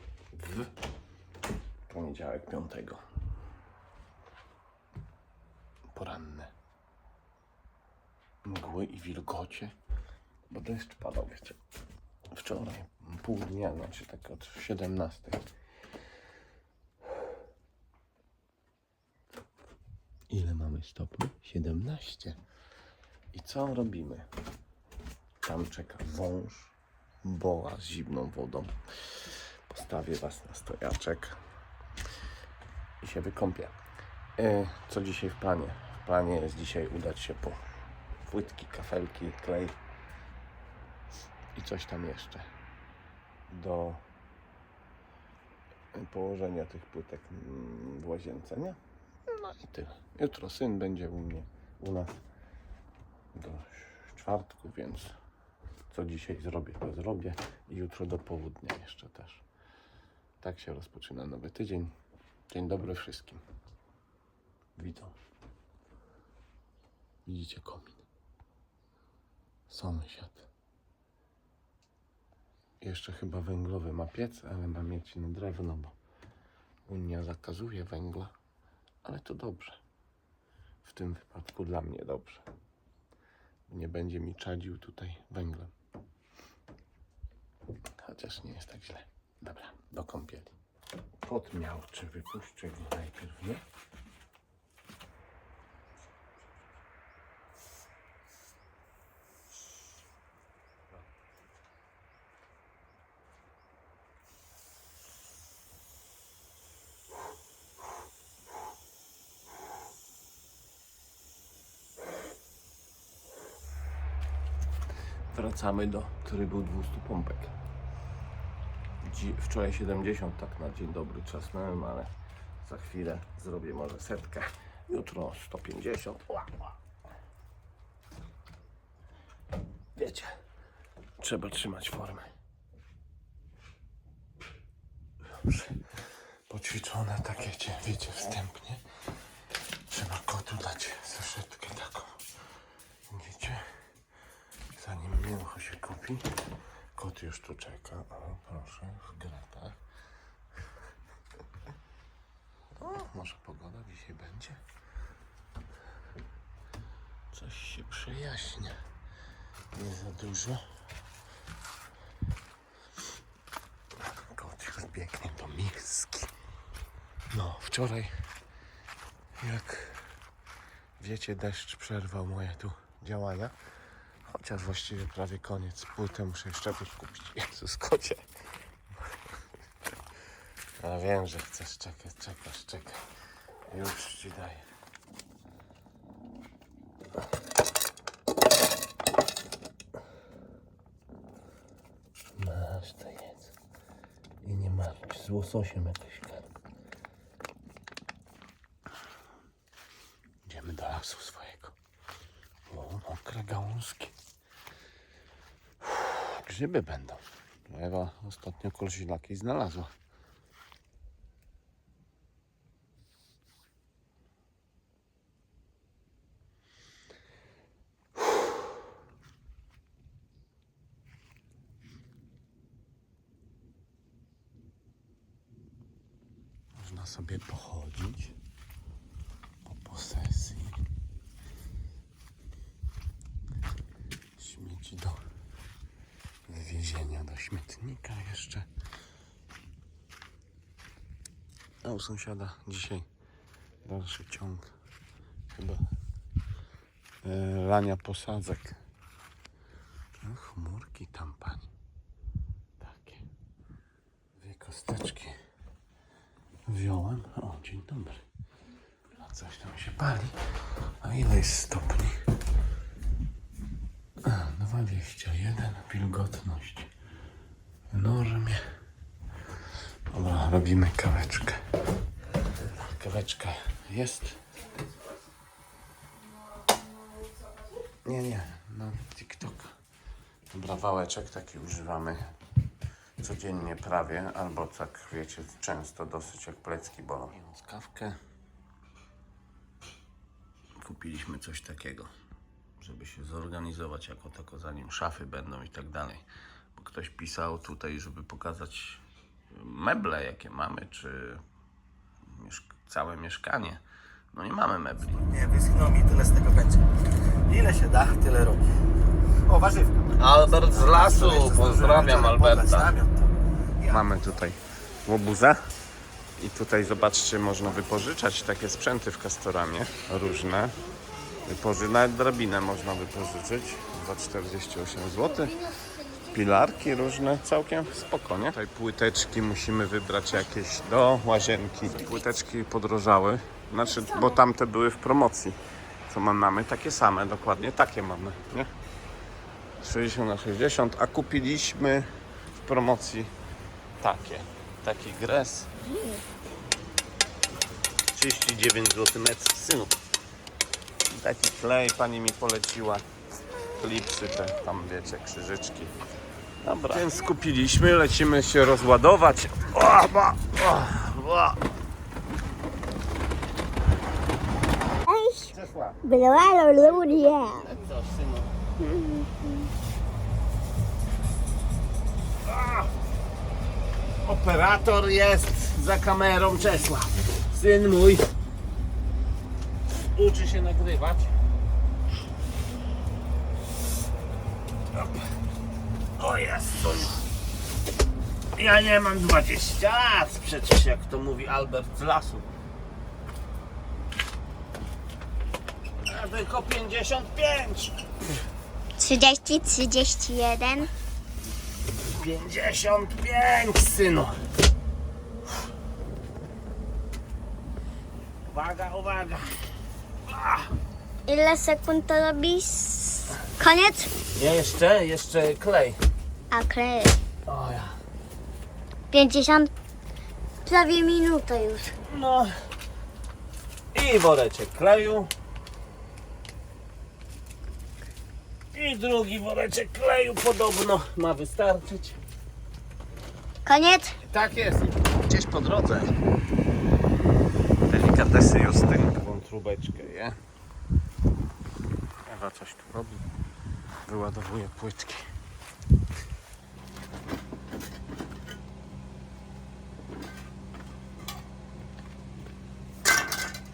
W poniedziałek 5. Poranne. Mgły i wilgocie, bo deszcz padał, wiecie. Wczoraj, pół dnia, znaczy tak od 17. Ile mamy stopni? 17. I co robimy? Tam czeka wąż, boa z zimną wodą. Postawię Was na stojaczek i się wykąpię. E, Co dzisiaj w planie? W planie jest dzisiaj udać się po płytki, kafelki, klej i coś tam jeszcze do położenia tych płytek mm, w łazience, nie? No i tyle. Jutro syn będzie u mnie, u nas do czwartku, więc co dzisiaj zrobię, to zrobię i jutro do południa jeszcze też. Tak się rozpoczyna nowy tydzień. Dzień dobry wszystkim. Witam. Widzicie komin. Sąsiad. Jeszcze chyba węglowy ma piec, ale ma mieć na drewno, bo Unia zakazuje węgla. Ale to dobrze. W tym wypadku dla mnie dobrze. Nie będzie mi czadził tutaj węglem. Chociaż nie jest tak źle. Dobra, do kąpieli. Kot miał, czy wypuszczę go najpierw, nie? Wracamy do trybu 200 pompek. Wczoraj 70 tak na dzień dobry czasnąłem, ale za chwilę zrobię może setkę. Jutro 150. Ła, ła. Wiecie, trzeba trzymać formę. Dobrze. Poćwiczone tak wiecie, wiecie wstępnie. Trzeba kotu dać saszetkę taką. Widzicie? Zanim mięcho się kupi, kot już tu czeka. O, proszę, w gratach. O, może pogoda dzisiaj będzie. Coś się przejaśnia. Nie za dużo. Kot już biegnie do miski. No, wczoraj, jak wiecie, deszcz przerwał moje tu działania. Chociaż właściwie prawie koniec. Płytę muszę jeszcze coś kupić. Jezus kocie. Ja wiem, że chcesz czekać, czekasz, czekaj. Już ci daję. Masz to jedz. I nie martw z łososiem jakoś karm. Idziemy do lasu swojego. Mokre gałązki. Uff, Grzyby będą. Ewa ostatnio kolsilaki znalazła. Można sobie pochodzić po posesji. Śmieci do wywiezienia do śmietnika jeszcze. A u sąsiada dzisiaj dalszy ciąg chyba e, lania posadzek. Chmurki tam pani. Takie. Dwie kosteczki wziąłem. O, dzień dobry. A coś tam się pali. A ile jest stopni? A, 21. Wilgotność normie. Dobra, robimy kaweczkę. Kaweczka jest. Nie, nie, na TikToka. Dobra, wałeczek taki używamy codziennie prawie, albo tak wiecie, często dosyć jak plecki bolą. Więc kawkę kupiliśmy coś takiego, żeby się zorganizować jako tako, zanim szafy będą i tak dalej. Ktoś pisał tutaj, żeby pokazać meble, jakie mamy, czy mieszk- całe mieszkanie. No nie mamy mebli. Nie, wyschnął mi tyle z tego będzie. Ile się da, tyle robi. O, warzywka. Albert z lasu, Jeszcze zdążyłem pozdrawiam Alberta. Mamy tutaj łobuzę i tutaj zobaczcie, można wypożyczać takie sprzęty w Castoramie, różne. Wypoży... Nawet drabinę można wypożyczyć za 48 zł. Pilarki różne, całkiem spokojnie. Tutaj płyteczki musimy wybrać jakieś do łazienki. Płyteczki podrożały, znaczy, bo tamte były w promocji. Co my mamy? Takie same, dokładnie takie mamy, nie? 60 na 60, a kupiliśmy w promocji takie. Taki gres. 39 zł metr synu. Taki klej pani mi poleciła. Klipsy te, tam wiecie, krzyżyczki. Dobra. Więc skupiliśmy, lecimy się rozładować. O, ba, o, ba. Była ludzie. Operator jest za kamerą Czesław. Syn mój uczy się nagrywać. Op. O Jezu. Ja nie mam 20 lat przecież, jak to mówi Albert z lasu. Ja tylko 55. 30, 31. 55, synu. Uwaga, uwaga. Ile sekund to robi? S- Koniec? Nie, jeszcze, jeszcze klej. A klej. O ja. 50. Prawie minuta już. No. I woreczek kleju. I drugi woreczek kleju podobno ma wystarczyć. Koniec? Tak jest. Gdzieś po drodze. Delikatesy Justynką trubeczkę, je? Ewa coś tu robi. Wyładowuje płytki.